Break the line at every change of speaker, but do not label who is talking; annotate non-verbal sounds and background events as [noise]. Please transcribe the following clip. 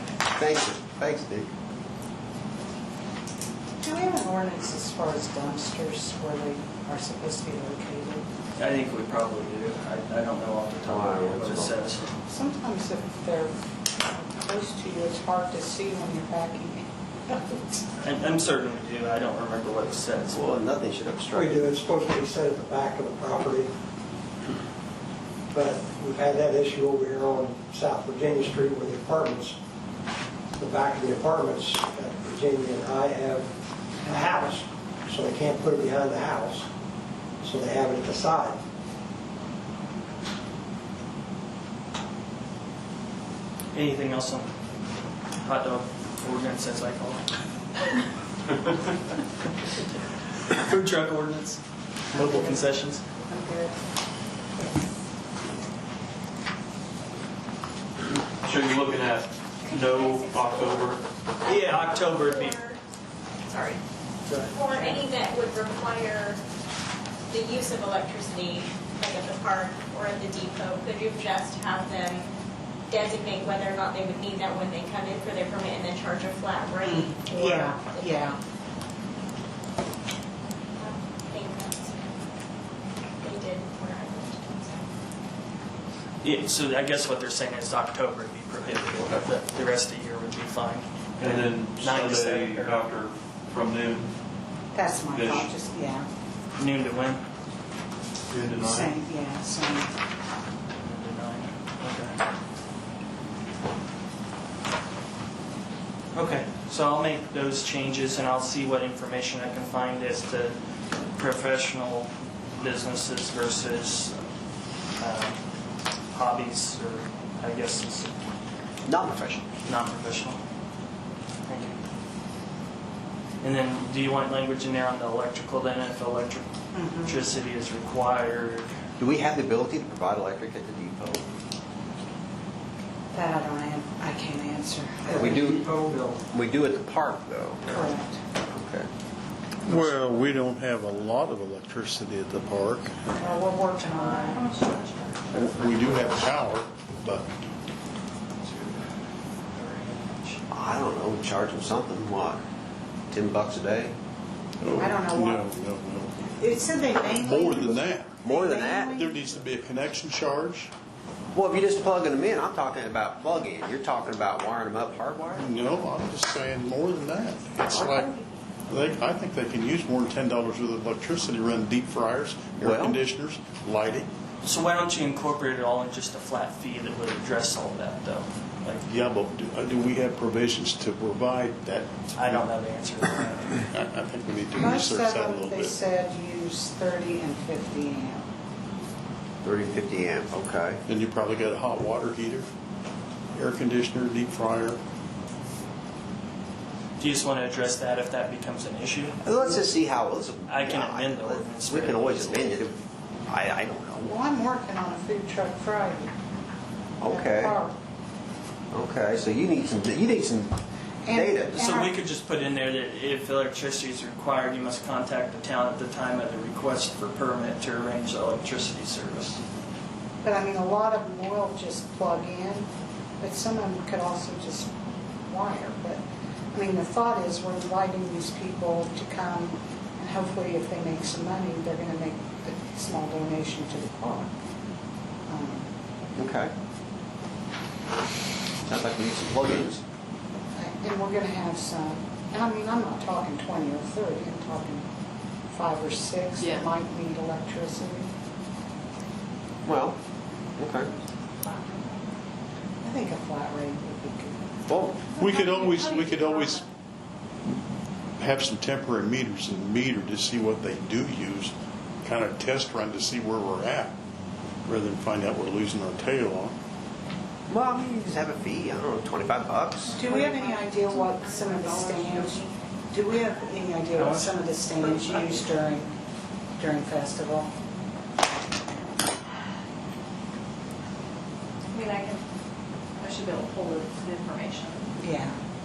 Thanks, thanks, Dick.
Do we have an ordinance as far as dumpsters where they are supposed to be located?
I think we probably do. I, I don't know off the top of my head what it says.
Sometimes if they're close to you, it's hard to see when you're backing it.
I'm, I'm certain we do. I don't remember what it says.
Well, nothing should
We
obstruct.
do, it's supposed to be set at the back of the property. But we've had that issue over here on South Virginia Street with the apartments. The back of the apartments, uh, Virginia and I have a house, so they can't put it behind the house. So they have it at the side.
Anything else on hot dog ordinance, as I
[laughs]
call it? Food truck ordinance, local concessions.
I'm good.
So you're looking at no October?
Yeah, October would be,
Sorry.
Go ahead.
Or any that would require the use of electricity, like at the park or at the depot, could you just have them designate whether or not they would need that when they come in for their permit and then charge a flat rate? or-
Yeah, yeah.
I think that's, they did where I lived.
yeah, so I guess what they're saying is October would be prohibited, but the- the rest of the year would be fine.
And then
Nine to
Sunday
seven.
after, from noon,
That's my
Yes.
thought, just, yeah,
Noon to when?
noon to nine?
same, yeah, same.
Noon to nine. Okay. Okay, so I'll make those changes and I'll see what information I can find as to professional businesses versus um, hobbies or I guess it's
Non-professional.
non-professional. Thank you. And then, do you want language in there on the electrical then, if
Mm-hmm.
electricity is required?
Do we have the ability to provide electric at the depot?
That I don't, an- I can't answer.
We do.
Depot bill.
We do at the park, though.
Correct.
Okay.
Well, we don't have a lot of electricity at the park.
Well, we're working on that.
We do have power, but
I don't know, charge them something, what, 10 bucks a day?
I don't know what-
No, no,
It said they
no.
mainly.
More than that.
More than that?
There needs to be a connection charge.
Well, if you're just plugging them in, I'm talking about plug-in. You're talking about wiring them up hardwired?
No, I'm just saying more than that. It's like, they, I think they can use more than ten dollars worth of electricity, run deep fryers, air
Well-
conditioners, lighting.
So why don't you incorporate it all in just a flat fee that would address all that, though? Like,
Yeah, but do, uh, do we have provisions to provide that?
I don't know the answer to that.
I, I think we need to
Most
research
of
that a little
them, they
bit.
said use 30 and 50 amp.
30, 50 amp, okay.
Then you probably got a hot water heater, air conditioner, deep fryer.
Do you just want to address that if that becomes an issue?
Let's just see how, let's.
I can amend the ordinance.
We can always amend it. I, I don't know.
Well, I'm working on a food truck Friday. at the
Okay.
park.
Okay, so you need some, you need some data.
And-
So we could just put in there that if electricity is required, you must contact the town at the time of the request for permit to arrange the electricity service.
But I mean, a lot of them will just plug in, but some of them could also just wire. But, I mean, the thought is we're inviting these people to come and hopefully if they make some money, they're going to make a small donation to the park. Um,
Okay. Sounds like we need some plugins.
And we're gonna have some, and I mean, I'm not talking twenty or thirty, I'm talking five or six that
Yeah.
might need electricity.
Well, okay.
I think a flat rate would be good.
Well,
We could always, we could always have some temporary meters and meter to see what they do use, kind of test run to see where we're at, rather than find out we're losing our tail on.
well, I mean, you just have a fee. I don't know, twenty-five bucks.
Do we have any idea what some of the stands, do we have any idea what some of the stands use during, during festival?
I mean, I can, I should be able to pull the information,
Yeah,